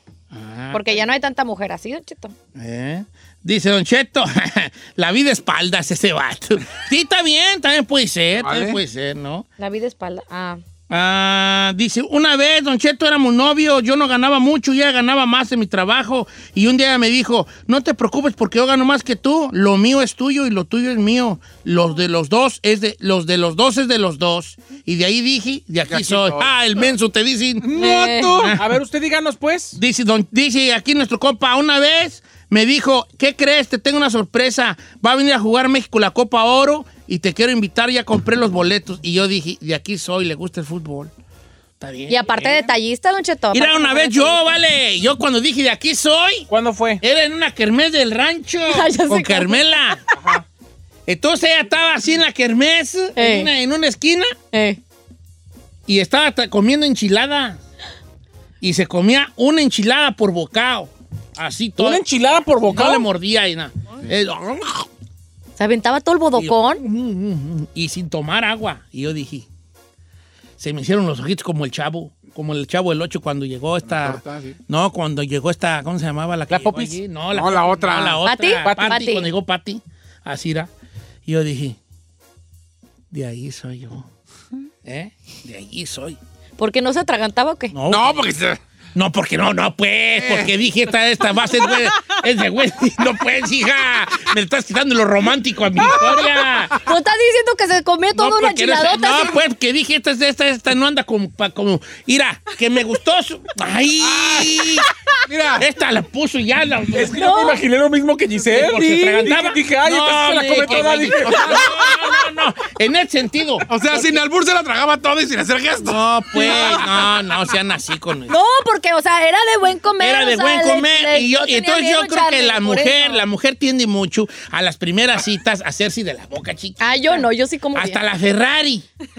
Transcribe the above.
Ah, Porque ya no hay tanta mujer así, Don Cheto. ¿eh? Dice Don Cheto, la vida espaldas ese vato. Sí, está bien, también puede ser, también Vale. puede ser, ¿no? La vida espalda. Ah. Ah, dice, una vez, Don Cheto, éramos novios, yo no ganaba mucho, ya ganaba más en mi trabajo. Y un día me dijo, no te preocupes porque yo gano más que tú, lo mío es tuyo y lo tuyo es mío. Los de los dos es de, los de los dos es de los dos. Y de ahí dije, de aquí, aquí soy. soy. Ah, el menso te dicen. ¡No, tú! Eh. A ver, usted díganos, pues. Dice, don, dice aquí nuestro compa, una vez me dijo, ¿qué crees? Te tengo una sorpresa. Va a venir a jugar México la Copa Oro y te quiero invitar, ya compré los boletos. Y yo dije, de aquí soy, le gusta el fútbol. Está bien. Y aparte detallista, Don Cheto. Mira, aparte una vez yo, detallista. vale, yo cuando dije de aquí soy, ¿Cuándo fue? era en una kermés del rancho Ya sé con cuál. Carmela. Entonces ella estaba así en la kermés, en Ey. una, en una esquina, Eh. y estaba ta- comiendo enchilada. Y se comía una enchilada por bocado. Así todo. ¿Una enchilada por No le bocado? mordía y nada. Eh, Se aventaba todo el "Mm, bodocón. Y sin tomar agua. Y yo dije, se me hicieron los ojitos como el chavo, como el chavo del 8 cuando llegó esta... torta, sí. No, cuando llegó esta, ¿cómo se llamaba? La, que ¿La llegó Popis? allí? No, la, No, la otra. no, la otra. ¿Pati? Pati, Pati. Cuando llegó Pati, así era. Y yo dije, de ahí soy yo. ¿Eh? De ahí soy. Porque no se atragantaba o qué. No, No, porque se- no, porque no, no, Eh. pues, porque dije esta, esta base es, güey, es de güey, no pues, hija, me estás quitando lo romántico a mi historia. ¿No estás diciendo que se comió todo una porque no sé- enchiladota? No, así? pues, que dije, esta, esta, esta, esta no anda como, pa- como, mira, que me gustó su- ¡Ay! Mira. Esta la puso ya. La, Es que yo me imaginé lo mismo que Giselle. porque Sí, atragantaba. dije, dije, ay, entonces se la hombre, come que toda. güey, Dije, No, no, no, en ese sentido. O sea, sin albur se la tragaba todo y sin hacer gesto. No, pues, no, no, sean así con No, porque, o sea, era de buen comer. Era o de sea, buen le- comer. le- y yo, no tenía entonces yo miedo, creo que Charlie, la por mujer, eso. la mujer tiende mucho a las primeras citas a hacerse de la boca chica. Ah, yo no, yo sí como Hasta bien. la Ferrari.